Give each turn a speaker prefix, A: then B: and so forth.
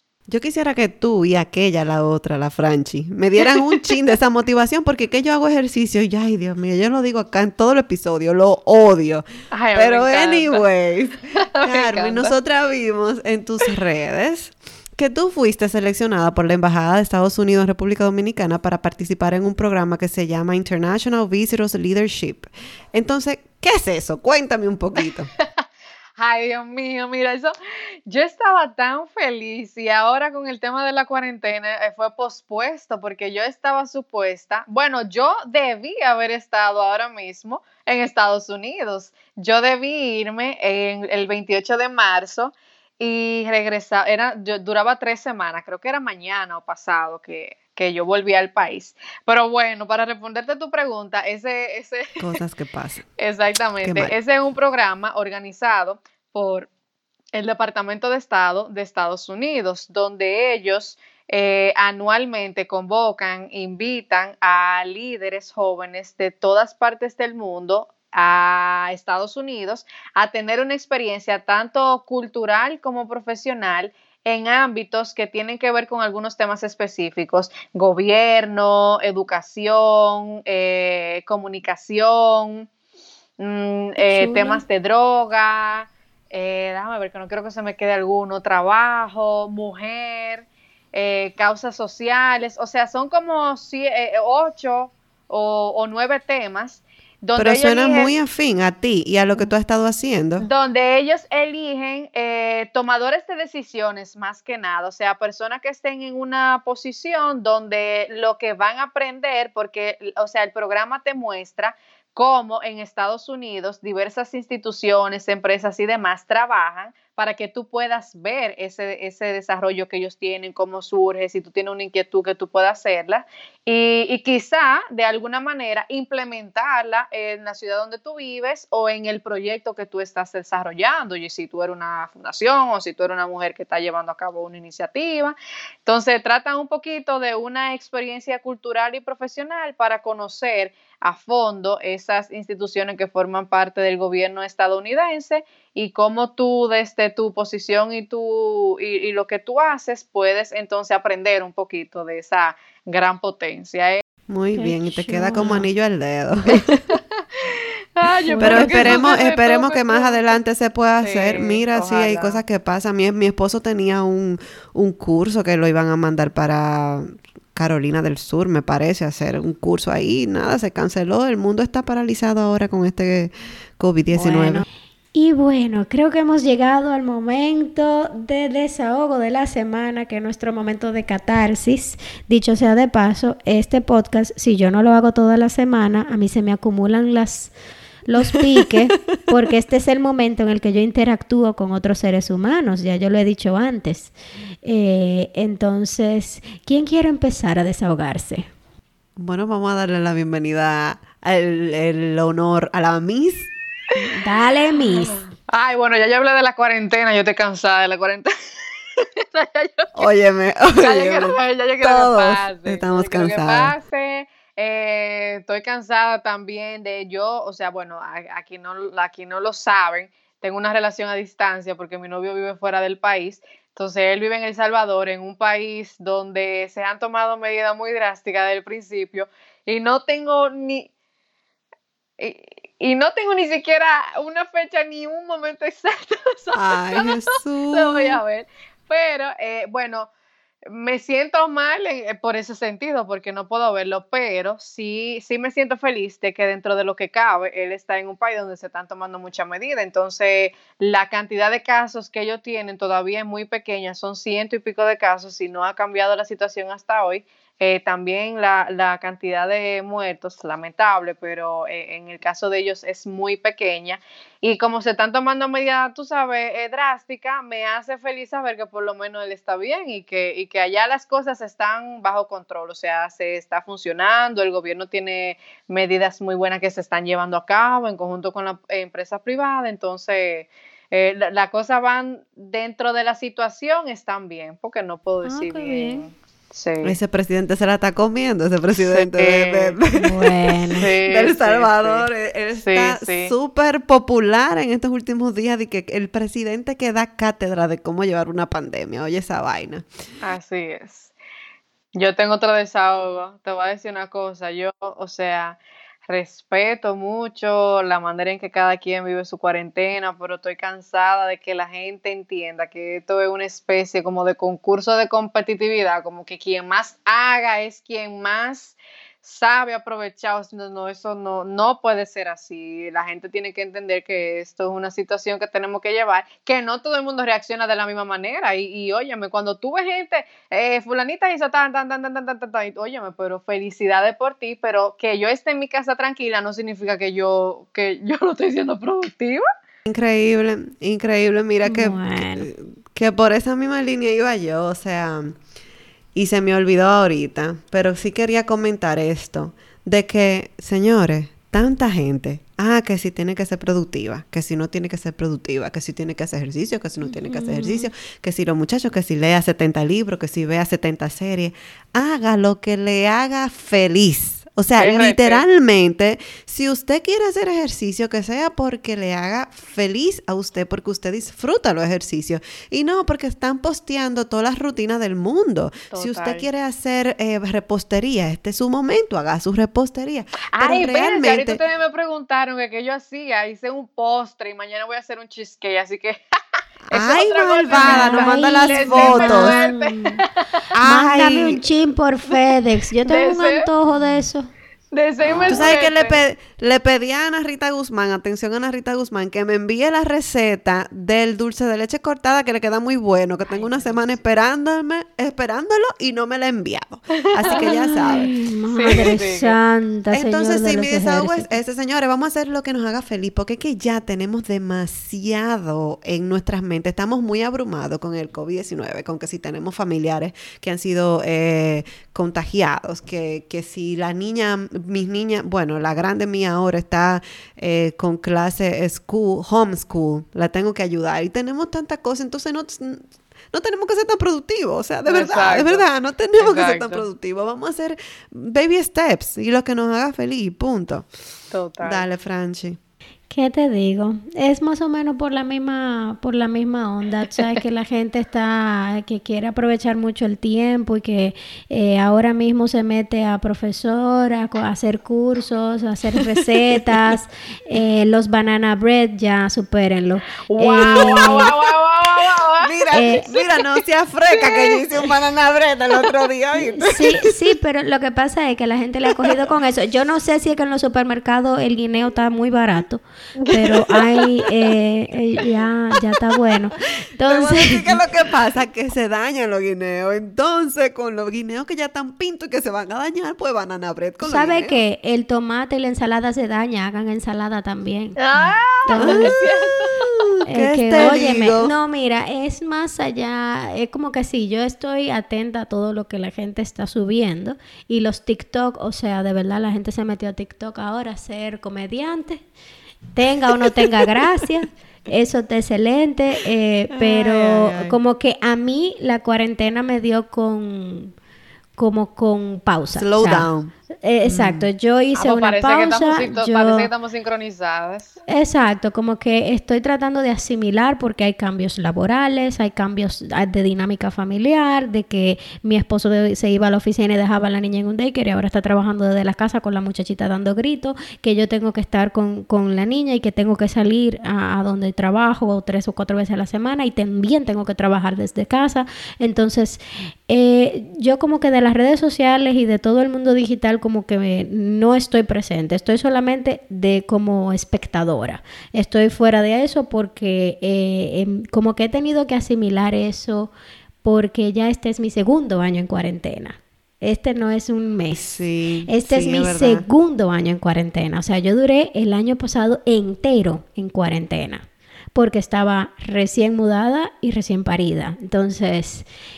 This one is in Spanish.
A: Yo quisiera que tú y aquella, la otra, la Franchi, me dieran un chin de esa motivación porque que yo hago ejercicio y, ay, Dios mío, yo lo digo acá en todo el episodio, lo odio. Pero, anyways, Carmen, nosotras vimos en tus redes que tú fuiste seleccionada por la Embajada de Estados Unidos en República Dominicana para participar en un programa que se llama International Visitors Leadership. Entonces, ¿qué es eso? Cuéntame un poquito.
B: Ay, Dios mío, mira, eso, yo estaba tan feliz y ahora con el tema de la cuarentena eh, fue pospuesto porque yo estaba supuesta, bueno, yo debí haber estado ahora mismo en Estados Unidos. Yo debí irme en el 28 de marzo y regresaba, era, yo, duraba tres semanas, creo que era mañana o pasado que, yo volví al país. Pero bueno, para responderte a tu pregunta, ese... ese
A: Cosas que pasan.
B: Exactamente, ese es un programa organizado por el Departamento de Estado de Estados Unidos, donde ellos eh, anualmente convocan, invitan a líderes jóvenes de todas partes del mundo a Estados Unidos a tener una experiencia tanto cultural como profesional en ámbitos que tienen que ver con algunos temas específicos, gobierno, educación, eh, comunicación, mm, eh, temas de droga, eh, déjame ver que no quiero que se me quede alguno, trabajo, mujer, causas sociales, o sea, son como ocho o, o nueve temas
A: pero suena muy afín a ti y a lo que tú has estado haciendo.
B: Donde ellos eligen eh, tomadores de decisiones más que nada, o sea, personas que estén en una posición donde lo que van a aprender, porque, o sea, el programa te muestra cómo en Estados Unidos diversas instituciones, empresas y demás trabajan para que tú puedas ver ese, ese desarrollo que ellos tienen, cómo surge, si tú tienes una inquietud que tú puedas hacerla y, y quizá de alguna manera implementarla en la ciudad donde tú vives o en el proyecto que tú estás desarrollando, y si tú eres una fundación o si tú eres una mujer que está llevando a cabo una iniciativa. Entonces, tratan un poquito de una experiencia cultural y profesional para conocer a fondo esas instituciones que forman parte del gobierno estadounidense y cómo tú desde tu posición y, tu, y, lo que tú haces puedes entonces aprender un poquito de esa gran potencia.
A: Muy bien, y te queda como anillo al dedo. Pero esperemos, que esperemos que más adelante se pueda hacer. Mira, sí, hay cosas que pasan. Mi, mi esposo tenía un, un curso que lo iban a mandar para Carolina del Sur, me parece, hacer un curso ahí. Nada, se canceló. El mundo está paralizado ahora con este COVID-19.
C: Y bueno, creo que hemos llegado al momento de desahogo de la semana, que es nuestro momento de catarsis. Dicho sea de paso, este podcast, si yo no lo hago toda la semana, a mí se me acumulan las los piques, porque este es el momento en el que yo interactúo con otros seres humanos, ya yo lo he dicho antes. Eh, entonces, ¿quién quiere empezar a desahogarse?
A: Bueno, vamos a darle la bienvenida, el, el honor a la Miss.
C: Dale, Miss.
B: Ay, bueno, ya yo hablé de la cuarentena, yo estoy cansada de la cuarentena.
A: óyeme,
B: óyeme, ya yo quiero,
A: todos estamos cansados.
B: Eh, estoy cansada también de yo, o sea, bueno, aquí no, aquí no lo saben, tengo una relación a distancia porque mi novio vive fuera del país. Entonces él vive en El Salvador, en un país donde se han tomado medidas muy drásticas desde el principio y no tengo ni y, no tengo ni siquiera una fecha ni un momento exacto.
A: Ay, Jesús.
B: Lo voy a ver. Pero eh, bueno, me siento mal eh, por ese sentido, porque no puedo verlo, pero sí, sí me siento feliz de que dentro de lo que cabe, él está en un país donde se están tomando muchas medidas. Entonces, la cantidad de casos que ellos tienen todavía es muy pequeña, son ciento y pico de casos y no ha cambiado la situación hasta hoy. Eh, también la, la, cantidad de muertos, lamentable, pero eh, en el caso de ellos es muy pequeña. Y como se están tomando medidas, tú sabes, eh, drásticas, me hace feliz saber que por lo menos él está bien y que, y que allá las cosas están bajo control, o sea, se está funcionando, el gobierno tiene medidas muy buenas que se están llevando a cabo en conjunto con la empresa privada, entonces... las la cosas van dentro de la situación, están bien, porque no puedo ah, decir bien.
A: Ese presidente se la está comiendo, ese presidente de, El Salvador. Él está súper popular en estos últimos días de que el presidente que da cátedra de cómo llevar una pandemia. Oye, esa vaina.
B: Así es. Yo tengo otro desahogo. Te voy a decir una cosa. Yo, o sea, respeto mucho la manera en que cada quien vive su cuarentena, pero estoy cansada de que la gente entienda que esto es una especie como de concurso de competitividad, como que quien más haga es quien más sabe aprovechar, no, no, eso no, no puede ser así. La gente tiene que entender que esto es una situación que tenemos que llevar, que no todo el mundo reacciona de la misma manera. Y, y óyeme, cuando tú ves gente, eh, fulanita hizo tan, tan, tan, tan, tan, tan, tan, tan, óyeme, pero felicidades por ti, pero que yo esté en mi casa tranquila no significa que yo, que yo no estoy siendo productiva.
A: Increíble, increíble. Mira que, que por esa misma línea iba yo, o sea y se me olvidó ahorita, pero sí quería comentar esto, de que, señores, tanta gente, ah, que si tiene que ser productiva, que si no tiene que ser productiva, que si tiene que hacer ejercicio, que si no tiene que hacer ejercicio, que si los muchachos, que si lea 70 libros, que si vea 70 series, haga lo que le haga feliz. O sea, literalmente, si usted quiere hacer ejercicio, que sea porque le haga feliz a usted, porque usted disfruta los ejercicios. Y no porque están posteando todas las rutinas del mundo. Si usted quiere hacer eh, repostería, este es su momento, haga su repostería.
B: Ay, Pero realmente... ahorita ustedes me preguntaron que, yo hacía, hice un postre y mañana voy a hacer un cheesecake, así que...
A: Ay, malvada, no manda las fotos.
C: Mándame un chin por FedEx. Yo tengo un antojo de eso.
B: De seis meses.
A: Tú sabes que le, pe- le pedí a Ana Rita Guzmán, atención a Ana Rita Guzmán, que me envíe la receta del dulce de leche cortada que le queda muy bueno, que tengo una semana esperándome, esperándolo y no me la ha enviado. Así que ya sabes.
C: Ay, Madre
B: sí.
C: santa,
A: Entonces,
C: señor de
A: sí, mi desahogo es ese, señores. Vamos a hacer lo que nos haga feliz, porque es que ya tenemos demasiado en nuestras mentes. Estamos muy abrumados con el COVID-19, con que si tenemos familiares que han sido eh, contagiados, que, que si la niña, mis niñas, bueno, la grande mía ahora está eh, con clase school, homeschool, la tengo que ayudar. Y tenemos tantas cosas, entonces no no tenemos que ser tan productivos, o sea, de verdad, de
B: Exacto.
A: verdad, no tenemos que ser tan productivos. Vamos a hacer baby steps y lo que nos haga feliz, punto.
B: Total.
A: Dale, Franchi.
C: ¿Qué te digo? Es más o menos por la misma, por la misma onda. Sabes que la gente está, que quiere aprovechar mucho el tiempo y que eh, ahora mismo se mete a profesor, a, hacer cursos, a hacer recetas. Eh, los banana bread ya supérenlo. Eh,
B: wow, wow, wow.
A: Mira,
C: Eh,
A: mira, no seas freca que yo hice un banana bread el otro día, ¿viste?
C: Sí, sí, pero lo que pasa es que la gente le ha cogido con eso. Yo no sé si es que en los supermercados el guineo está muy barato, pero hay, eh, eh, ya, ya está bueno.
A: Te
C: Entonces,
A: decir que lo que pasa es que se dañan los guineos. Entonces, con los guineos que ya están pintos y que se van a dañar, pues banana bread con
C: ¿sabe que el tomate y la ensalada se daña? Hagan ensalada también.
B: Ah,
C: Entonces,
A: ¿Qué
C: Eh, que,
A: te
C: óyeme,
A: digo?
C: no, mira, es más allá, es como que sí, yo estoy atenta a todo lo que la gente está subiendo y los TikTok, o sea, de verdad la gente se metió a TikTok ahora a ser comediante, tenga o no tenga gracia, eso está excelente, eh, pero
A: Ay, ay, ay.
C: como que a mí la cuarentena me dio con, como con pausa.
A: Slow
C: o sea,
A: down.
C: Eh, exacto, yo hice
B: ah, pues
C: una
B: parece, que estamos,
C: pausa, yo...
B: parece que estamos sincronizadas.
C: Exacto, como que estoy tratando de asimilar porque hay cambios laborales, hay cambios ah, de dinámica familiar, de que mi esposo de- se iba a la oficina y dejaba a la niña en un daycare y ahora está trabajando desde la casa con la muchachita dando gritos, que yo tengo que estar con, con la niña y que tengo que salir a, a donde trabajo tres o cuatro veces a la semana y también tengo que trabajar desde casa. Entonces, eh, yo como que de las redes sociales y de todo el mundo digital como que no estoy presente, estoy solamente de como espectadora. Estoy fuera de eso porque eh, em, como que he tenido que asimilar eso porque ya este es mi segundo año en cuarentena. Este no es un mes.
A: Sí.
C: Este
A: sí,
C: es mi segundo año en cuarentena. O sea, yo duré el año pasado entero en cuarentena porque estaba recién mudada y recién parida. Entonces,